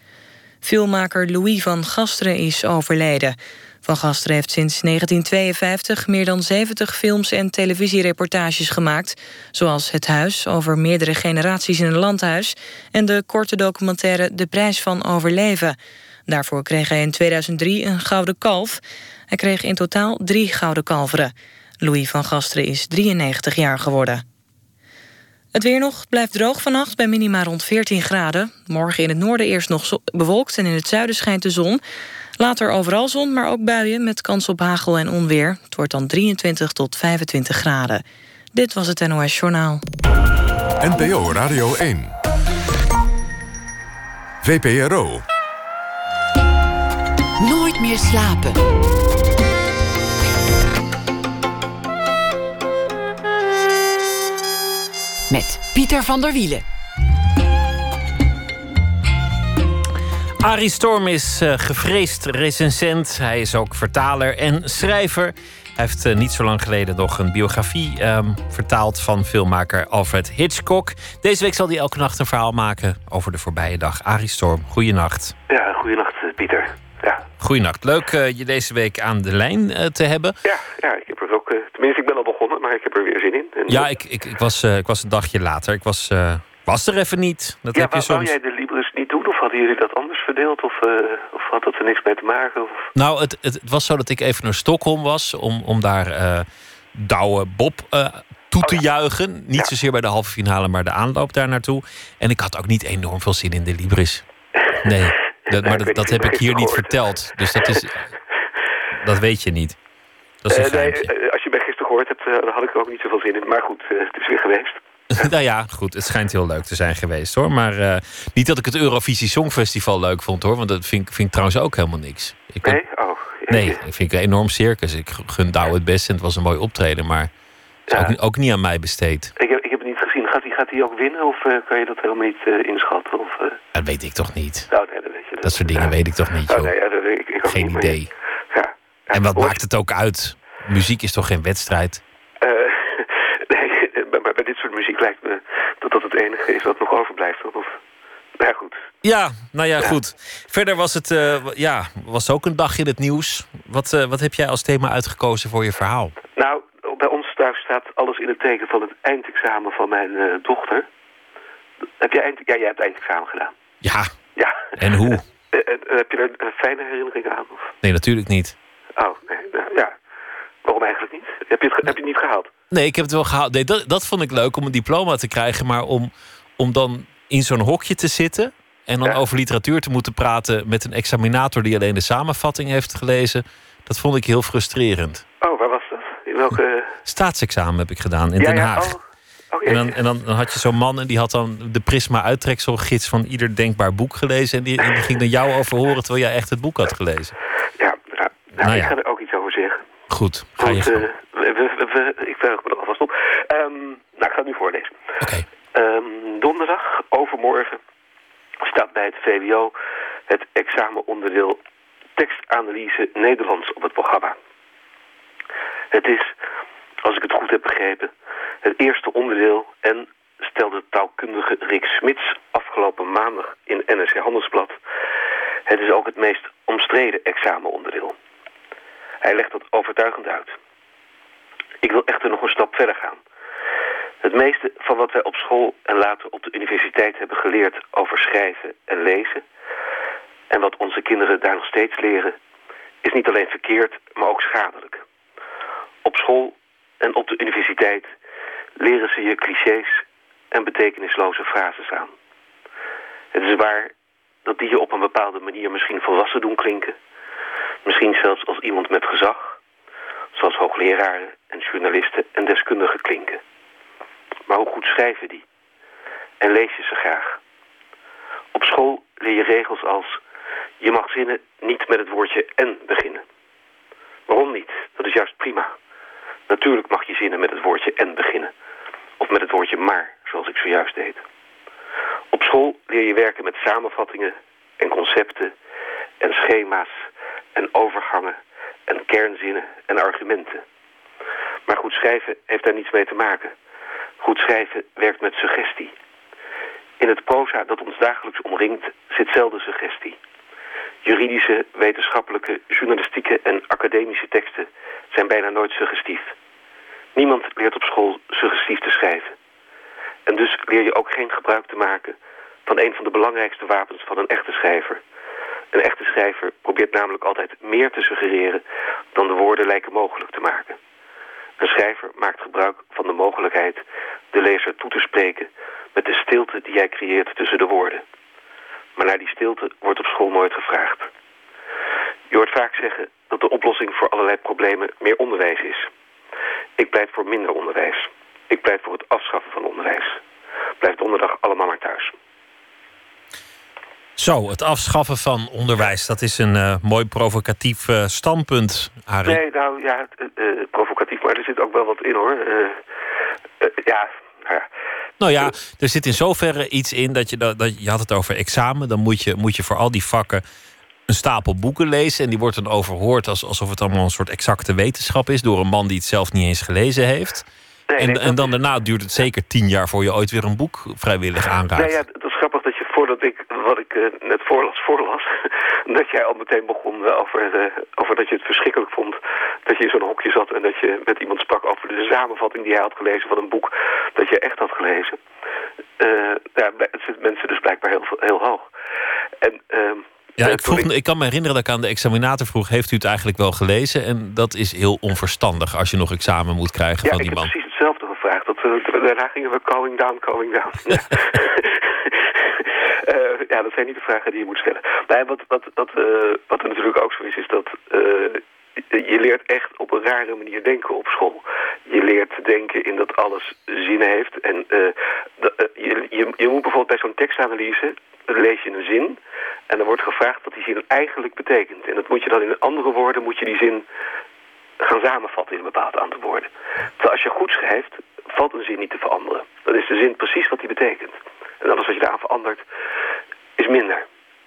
Filmmaker Louis van Gasteren is overleden. Van Gasteren heeft sinds 1952 meer dan 70 films en televisiereportages gemaakt... zoals Het Huis, over meerdere generaties in een landhuis... en de korte documentaire De Prijs van Overleven. Daarvoor kreeg hij in 2003 een Gouden Kalf. Hij kreeg in totaal drie Gouden Kalveren. Louis van Gasteren is 93 jaar geworden. Het weer nog blijft droog vannacht bij minima rond 14 graden. Morgen in het noorden eerst nog bewolkt en in het zuiden schijnt de zon. Later overal zon, maar ook buien met kans op hagel en onweer. Het wordt dan 23 tot 25 graden. Dit was het NOS Journaal. NPO Radio 1. VPRO. Nooit meer slapen. Met Pieter van der Wielen. Arie Storm is uh, gevreesd recensent. Hij is ook vertaler en schrijver. Hij heeft uh, niet zo lang geleden nog een biografie um, vertaald van filmmaker Alfred Hitchcock. Deze week zal hij elke nacht een verhaal maken over de voorbije dag. Arie Storm, goeienacht. Ja, goeienacht Pieter. Ja. Goeienacht. Leuk uh, je deze week aan de lijn te hebben. Ja, ja, ik heb er ook... tenminste, ik ben al begonnen, maar ik heb er weer zin in. En, ja, ik, ik, ik, was, ik was een dagje later. Ik was, was er even niet. Dat ja, heb je soms. jij de? Of hadden jullie dat anders verdeeld? Of, uh, of had dat er niks mee te maken? Of? Nou, het, het, was zo dat ik even naar Stockholm was... om, om daar uh, Douwe Bob uh, toe te oh, ja. juichen. Niet ja. zozeer bij de halve finale, maar de aanloop daar naartoe. En ik had ook niet enorm veel zin in de Libris. Nee, dat, maar dat, dat heb ik hier niet verteld. Dus dat is... Dat weet je niet. Dat is een nee, als je bij gisteren gehoord hebt, dan had ik er ook niet zoveel zin in. Maar goed, het is weer geweest. nou ja, goed. Het schijnt heel leuk te zijn geweest hoor. Maar uh, niet dat ik het Eurovisie Songfestival leuk vond hoor. Want dat vind, vind ik trouwens ook helemaal niks. Ik nee? Oh, nee, ik vind het een enorm circus. Ik gun Douwe het best en het was een mooi optreden. Maar ja. ook, ook, niet aan mij besteed. Ik heb, ik heb het niet gezien. Gaat hij gaat hij ook winnen of uh, kan je dat helemaal niet uh, inschatten? Of, Dat weet ik toch niet. Nou, nee, dat, weet je, dat, dat soort dingen weet ik toch niet joh. Oh, nee, dat, ik, ik geen niet, idee. Ja. En wat maakt het ook uit? Muziek is toch geen wedstrijd? bij dit soort muziek lijkt me dat dat het enige is wat nog overblijft. Of, nou ja, goed. Ja, nou ja, ja. goed. Verder was het uh, ja, was ook een dag in het nieuws. Wat, uh, wat heb jij als thema uitgekozen voor je verhaal? Nou, bij ons thuis staat alles in het teken van het eindexamen van mijn uh, dochter. Heb jij, eind, ja, jij hebt eindexamen gedaan. Ja. ja. En hoe? heb je er een fijne herinnering aan? Of? Nee, natuurlijk niet. Oh, nee, ja. Waarom eigenlijk niet? Heb je het, heb je het niet gehaald? Nee, ik heb het wel gehaald. Nee, dat, dat vond ik leuk om een diploma te krijgen. Maar om, om dan in zo'n hokje te zitten... en dan ja. over literatuur te moeten praten met een examinator... die alleen de samenvatting heeft gelezen... dat vond ik heel frustrerend. Oh, waar was dat? In welke... Staatsexamen heb ik gedaan in ja, Den Haag. Ja, oh. Oh, en, dan, en dan, dan, had je zo'n man en die had dan de Prisma uittrekselgids... van ieder denkbaar boek gelezen. En die, en die ging dan jou overhoren terwijl jij echt het boek had gelezen. Ja, nou, nou, nou ik ga er ook iets over zeggen. Goed, ga Want, je uh, we, we, we- ik verheug me er alvast op. Ehm, nou, ik ga het nu voorlezen. Ehm, donderdag, overmorgen, staat bij het VWO het examenonderdeel tekstanalyse Nederlands op het programma. Het is, als ik het goed heb begrepen, het eerste onderdeel en stelde taalkundige Rick Smits afgelopen maandag in NRC Handelsblad. Het is ook het meest omstreden examenonderdeel. Hij legt dat overtuigend uit. Ik wil echter nog een stap verder gaan. Het meeste van wat wij op school en later op de universiteit hebben geleerd over schrijven en lezen... en wat onze kinderen daar nog steeds leren... is niet alleen verkeerd, maar ook schadelijk. Op school en op de universiteit leren ze je clichés en betekenisloze frases aan. Het is waar dat die je op een bepaalde manier misschien volwassen doen klinken. Misschien zelfs als iemand met gezag, zoals hoogleraren en journalisten en deskundigen klinken. Maar hoe goed schrijven die? En lees je ze graag? Op school leer je regels als... je mag zinnen niet met het woordje en beginnen. Waarom niet? Dat is juist prima. Natuurlijk mag je zinnen met het woordje en beginnen. Of met het woordje maar, zoals ik zojuist deed. Op school leer je werken met samenvattingen en concepten en schema's en overgangen en kernzinnen en argumenten. Maar goed schrijven heeft daar niets mee te maken. Goed schrijven werkt met suggestie. In het proza dat ons dagelijks omringt zit zelden suggestie. Juridische, wetenschappelijke, journalistieke en academische teksten zijn bijna nooit suggestief. Niemand leert op school suggestief te schrijven. En dus leer je ook geen gebruik te maken van een van de belangrijkste wapens van een echte schrijver. Een echte schrijver probeert namelijk altijd meer te suggereren dan de woorden lijken mogelijk te maken. Een schrijver maakt gebruik van de mogelijkheid de lezer toe te spreken met de stilte die hij creëert tussen de woorden. Maar naar die stilte wordt op school nooit gevraagd. Je hoort vaak zeggen dat de oplossing voor allerlei problemen meer onderwijs is. Ik pleit voor minder onderwijs. Ik pleit voor het afschaffen van onderwijs. Blijf donderdag allemaal maar thuis. Zo, het afschaffen van onderwijs. Dat is een eh, mooi provocatief eh, standpunt, Arie. Nee, nou ja, eh, provocatief, maar er zit ook wel wat in hoor. Ja, nou ja. Nou ja, er zit in zoverre iets in dat je, dat, dat, je had het over examen. Dan moet je, moet je voor al die vakken een stapel boeken lezen. En die wordt dan overhoord als, alsof het allemaal een soort exacte wetenschap is. Door een man die het zelf niet eens gelezen heeft. Nee, en, nee, en dan daarna duurt het zeker tien jaar voor je ooit weer een boek vrijwillig aanraakt. Nee, ja, het is grappig dat voordat ik wat ik eh, net voorlas, voorlas, dat jij al meteen begon eh, over, eh, over dat je het verschrikkelijk vond dat je in zo'n hokje zat en dat je met iemand sprak over de samenvatting die hij had gelezen van een boek dat je echt had gelezen. Ja, het zitten mensen dus blijkbaar heel, heel hoog. En, ehm, Ja, ik, vroeg, ik kan me herinneren dat ik aan de examinator vroeg... heeft u het eigenlijk wel gelezen? En dat is heel onverstandig als je nog examen moet krijgen Ja, van ik die heb man. precies hetzelfde gevraagd. Dat, we- daarna gingen we going down, going down. Ja. Ja, dat zijn niet de vragen die je moet stellen. Nee, wat, wat, wat, eh, wat er natuurlijk ook zo is, is dat eh, je leert echt op een rare manier denken op school. Je leert denken in dat alles zin heeft. En eh, je, je, je moet bijvoorbeeld bij zo'n tekstanalyse, lees je een zin... en dan wordt gevraagd wat die zin eigenlijk betekent. En dat moet je dan in andere woorden, moet je die zin gaan samenvatten in een bepaald aantal woorden. Terwijl als je goed schrijft, valt een zin niet te veranderen. Dan is de zin precies wat die betekent. En alles wat je daaraan verandert, is minder.